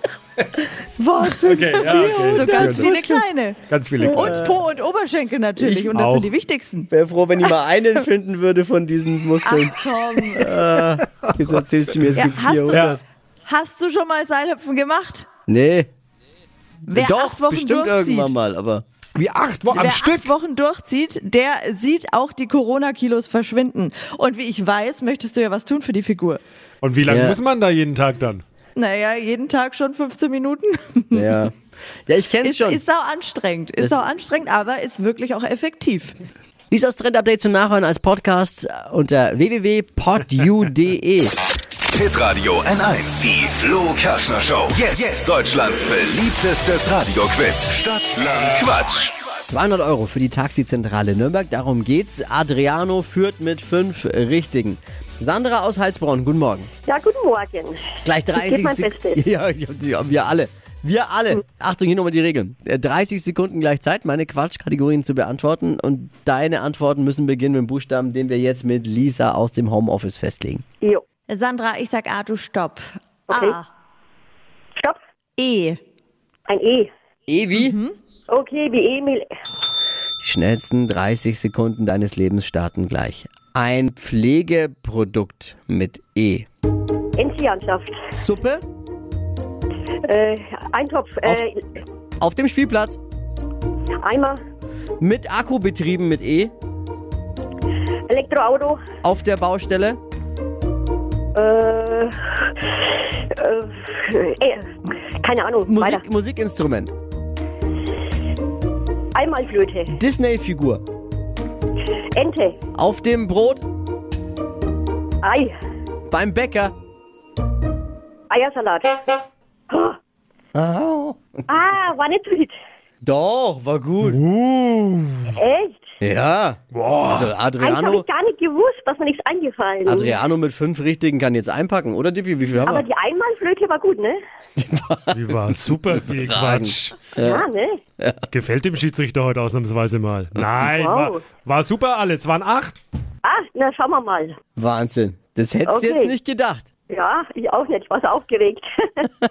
Ah, Okay, ja, okay. So ganz Gut. viele kleine. Ganz viele. Und Po und Oberschenkel natürlich. Und das auch. sind die wichtigsten. Wäre froh, wenn ich mal einen finden würde von diesen Ach Muskeln. Ah, komm. Ah. Jetzt erzählst du mir, es Ja, gibt hast du, 400. Ja. hast du schon mal Seilhüpfen gemacht? Nee, Wer doch, acht Wochen bestimmt durchzieht. irgendwann mal, aber. Wie acht Wochen Wer am Stück? acht Wochen durchzieht, der sieht auch die Corona-Kilos verschwinden. Und wie ich weiß, möchtest du ja was tun für die Figur. Und wie lange Ja. muss man da jeden Tag dann? Naja, jeden Tag schon 15 Minuten. Ja. Ja, ich kenn's Ist, schon. ist sau anstrengend. Ist Das- sau anstrengend, aber ist wirklich auch effektiv. Lisas Trend-Update zum Nachhören als Podcast unter www.podu.de. Hitradio N1. Die Flo Kerschner Show. Jetzt, Deutschlands beliebtestes Radioquiz. Stadt, Land, Quatsch. 200 Euro für die Taxizentrale Nürnberg, darum geht's. Adriano führt mit fünf Richtigen. Sandra aus Heilsbronn, guten Morgen. Ja, guten Morgen. Gleich 30 mein Sekunden. Bestes. Hm. Ja, ja, ja, wir alle. Wir alle. Achtung, hier nochmal die Regeln. Äh, 30 Sekunden gleich Zeit, meine Quatschkategorien zu beantworten. Und deine Antworten müssen beginnen mit dem Buchstaben, den wir jetzt mit Lisa aus dem Homeoffice festlegen. Jo. Sandra, ich sag A, du stopp. Okay. A, Stopp. E. Ein E. Evi, Okay, wie Emil. die schnellsten 30 Sekunden deines Lebens starten gleich. Ein Pflegeprodukt mit E. Entziehungschaft. Suppe Äh, Eintopf. Äh, auf dem Spielplatz Eimer. mit Akku betrieben mit E. Elektroauto. Auf der Baustelle Äh, äh, äh, keine Ahnung. Weiter. Musik, Musikinstrument. Einmalflöte. Disney-Figur. Ente. Auf dem Brot Ei. beim Bäcker. Eiersalat. Oh, Ah, war nicht so hit. Doch, war gut. Echt? Ja. Also Eins habe Adriano, ich gar nicht gewusst, dass mir nichts eingefallen ist. Adriano mit fünf richtigen kann jetzt einpacken, oder Dippi? Wie viel haben Aber wir? die Einmalflöte war gut, ne? Die war super viel Fragen. Quatsch. Ja, ne? Gefällt dem Schiedsrichter heute ausnahmsweise mal. Nein, Wow. war, war super alles. Waren acht. Ah, na, schauen wir mal. Wahnsinn. Das hättest du Okay. jetzt nicht gedacht. Ja, ich auch nicht. Ich war so aufgeregt.